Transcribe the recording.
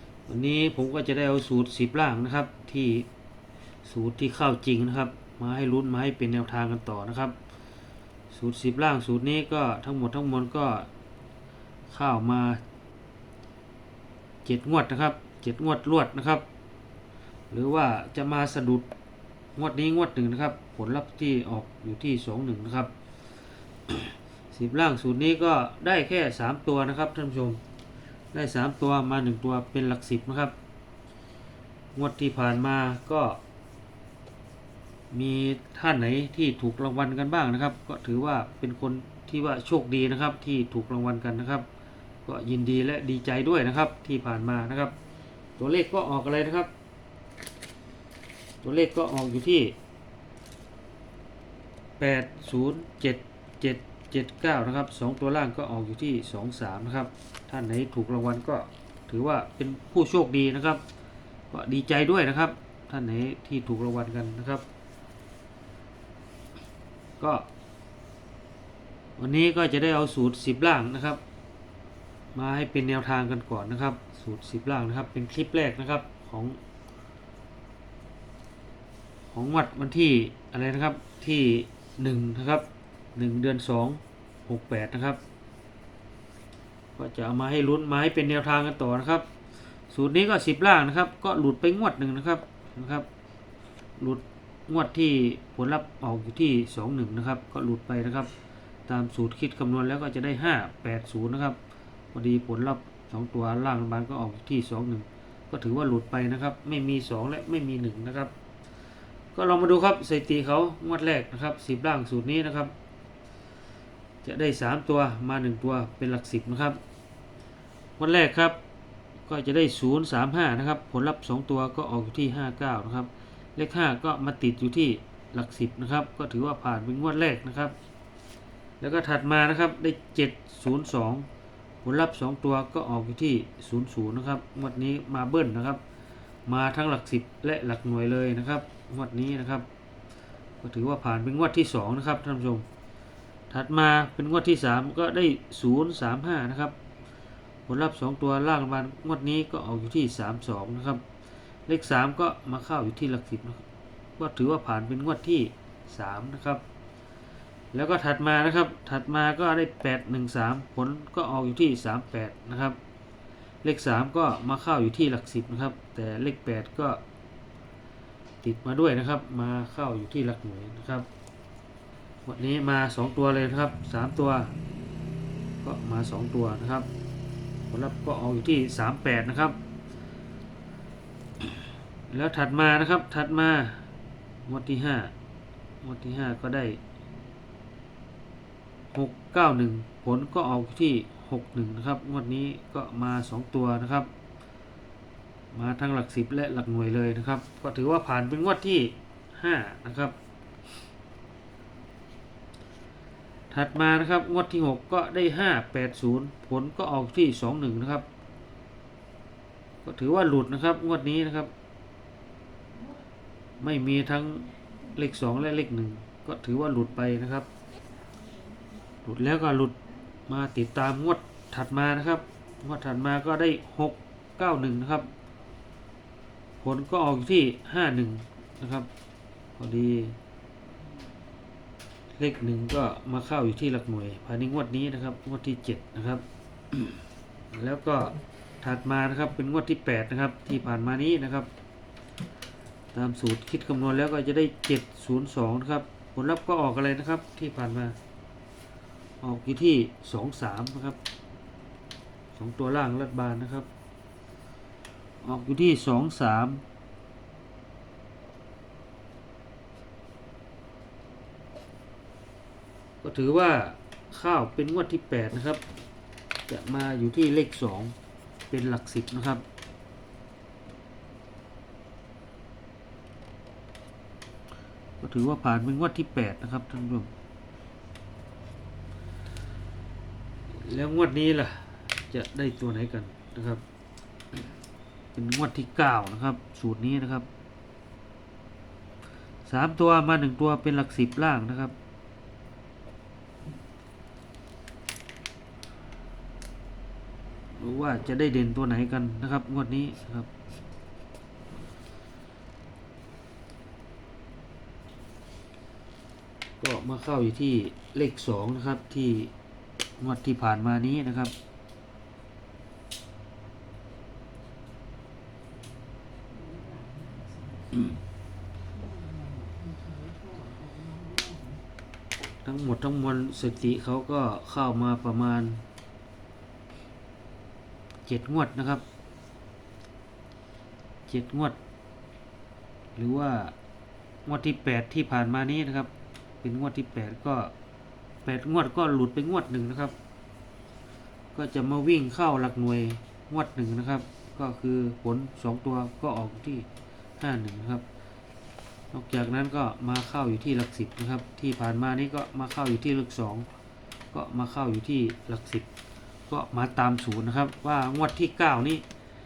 วันนี้ผมก็จะได้เอาสูตรสิบล่างนะครับ ที่สูตรที่เข้าจริงนะครับ มาให้ลุ้นมาให้เป็นแนวทางกันต่อนะครับ สูตรสิบล่างสูตรนี้ก็ทั้งหมดทั้งมวลก็เข้ามาเจ็ดงวดนะครับเจ็ดงวดรวดนะครับ หรือว่าจะมาสะดุดงวดนี้งวดหนึ่งนะครับ ผลลัพธ์ที่ออกอยู่ที่สองหนึ่งนะครับ สิบล่างสูตรนี้ก็ได้แค่สามตัวนะครับท่านผู้ชม ได้สามตัวมาหนึ่งตัวเป็นหลักสิบนะครับ งวดที่ผ่านมาก็ มีท่านไหนที่ถูกรางวัลกันบ้างนะครับ ก็ถือว่าเป็นคนที่ว่าโชคดีนะครับ ที่ถูกรางวัลกันนะครับ ก็ยินดีและดีใจด้วยนะครับที่ผ่านมานะครับ ตัวเลขก็ออกอะไรนะครับ ตัวเลขก็ออกอยู่ที่แปดศูนย์เจ็ดเจ็ด เจ็ดเก้านะครับสองตัวล่างก็ออกอยู่ที่สองสามนะครับ ท่านไหนถูกรางวัลก็ถือว่าเป็นผู้โชคดีนะครับ ก็ดีใจด้วยนะครับ ท่านไหนที่ถูกรางวัลกันนะครับ ก็ วันนี้ก็จะได้เอาสูตรสิบล่างนะครับ มาให้เป็นแนวทางกันก่อนนะครับ สูตรสิบล่างนะครับ เป็นคลิปแรกนะครับของ ของวัดวันที่อะไรนะครับที่หนึ่งนะครับ หนึ่งเดือนสองหกแปดนะครับ ก็จะเอามาให้ลุ้นมาให้เป็นแนวทางกันต่อนะครับ สูตรนี้ก็สิบล่างนะครับ ก็หลุดไปงวดหนึ่งนะครับนะครับ หลุดงวดที่ผลลัพธ์ออกอยู่ที่สองหนึ่งนะครับ ก็หลุดไปนะครับ ตามสูตรคิดคำนวณแล้วก็จะได้ห้าแปดศูนย์นะครับพอดีผลลัพธ์สองตัวล่างบาลก็ออกอที่สองหนึ่งก็ถือว่าหลุดไปนะครับ ไม่มีสองและไม่มีหนึ่งนะครับก็ลองมาดูครับสถิติเขางวดแรกนะครับสิบล่างสูตรนี้นะครับ จะได้สามตัวมาหนึ่งตัวเป็นหลักสิบนะครับงวดแรกครับก็จะได้ศูนย์สามห้านะครับ ผลลัพธ์สองตัวก็ออกอยู่ที่ห้าเก้านะครับ เลขห้าก็มาติดอยู่ที่หลักสิบนะครับ ก็ถือว่าผ่านเป็นงวดแรกนะครับ แล้วก็ถัดมานะครับได้เจ็ดศูนย์สองผลลัพธ์สองตัวก็ออกอยู่ที่ศูนย์ศูนย์นะครับ งวดนี้มาเบิ้ลนะครับ มาทั้งหลักสิบและหลักหน่วยเลยนะครับ งวดนี้นะครับ ก็ถือว่าผ่านเป็นงวดที่สองนะครับท่านผู้ชม ถัดมาเป็นงวดที่สามก็ได้ศูนย์สามห้านะครับ ผลลัพธ์สองตัวล่างรัฐบางวดนี้ก็ออกอยู่ที่สามสองนะครับ เลขสามก็มาเข้าอยู่ที่หลักสิบนะครับก็ถือว่าผ่านเป็นงวดที่สามนะครับ แล้วก็ถัดมานะครับ ถัดมาก็ได้แปดหนึ่งสามผลก็ออกอยู่ที่สามแปดนะครับ เลขสามก็มาเข้าอยู่ที่หลักสิบนะครับ แต่เลขแปดก็ติดมาด้วยนะครับ มาเข้าอยู่ที่หลักหน่วยนะครับ วันนี้มาสองตัวเลยนะครับสามตัว ก็มาสองตัวนะครับ ผลลัพธ์ก็ออกอยู่ที่สามแปดนะครับ แล้วถัดมานะครับถัดมางวดที่ห้างวดที่ห้าก็ได้หกเก้าหนึ่งผลก็ออกที่หกหนึ่งนะครับงวดนี้ก็มาสองตัวนะครับ มาทั้งหลักสิบและหลักหน่วยเลยนะครับ ก็ถือว่าผ่านเป็นงวดที่ห้านะครับ ถัดมานะครับงวดที่หกก็ได้ห้าแปดศูนย์ผลก็ออกที่สองหนึ่งนะครับ ก็ถือว่าหลุดนะครับงวดนี้นะครับ ไม่มีทั้งเลขสองและเลขหนึ่งก็ถือว่าหลุดไปนะครับ หลุดแล้วก็หลุดมาติดตามงวดถัดมานะครับงวดถัดมาก็ได้หกเก้าหนึ่งนะครับ ผลก็ออกที่ห้าหนึ่งนะครับพอดี เลขหนึ่งก็มาเข้าอยู่ที่หลักหน่วย ภายในงวดนี้นะครับ งวดที่เจ็ดนะครับ แล้วก็ถัดมานะครับเป็นงวดที่แปดนะครับ ที่ผ่านมานี้นะครับ ตามสูตรคิดคำนวณแล้วก็จะได้เจ็ดศูนย์สองนะครับ ผลลัพธ์ก็ออกอะไรนะครับ ที่ผ่านมา ออกอยู่ที่สองสามนะครับสองตัวล่างรัฐบาลนะครับ ออกอยู่ที่สองสาม ก็ถือว่าข้าวเป็นงวดที่ 8 นะครับ จะมาอยู่ที่เลข 2 เป็นหลักสิบนะครับ ก็ถือว่าผ่านเป็นงวดที่ 8 นะครับท่านผู้ชมแล้วงวดนี้ล่ะจะได้ตัวไหนกันนะครับ เป็นงวดที่ 9 นะครับ สูตรนี้นะครับสามตัวมาหนึ่งตัวเป็นหลักสิบล่างนะครับ รู้ ว่าจะได้เด่นตัวไหนกันนะครับ งวดนี้นะครับก็มาเข้าอยู่ที่เลขสองนะครับที่งวดที่ผ่านมานี้นะครับ ทั้งหมดทั้งมวลสติเขาก็เข้ามาประมาณ เจ็ดงวดนะครับเจ็ดงวด หรือว่างวดที่แปดที่ผ่านมานี้นะครับ เป็นงวดที่แปดก็แปดงวดก็หลุดไปงวดหนึ่งนะครับ ก็จะมาวิ่งเข้าหลักหน่วยงวดหนึ่งนะครับ ก็คือผลสองตัวก็ออกที่ห้าหนึ่งนะครับ นอกจากนั้นก็มาเข้าอยู่ที่หลักสิบนะครับ ที่ผ่านมานี้ก็มาเข้าอยู่ที่หลักสองก็มาเข้าอยู่ที่หลักสิบ ก็มาตามศูนย์นะครับ ว่างวดที่เก้านี้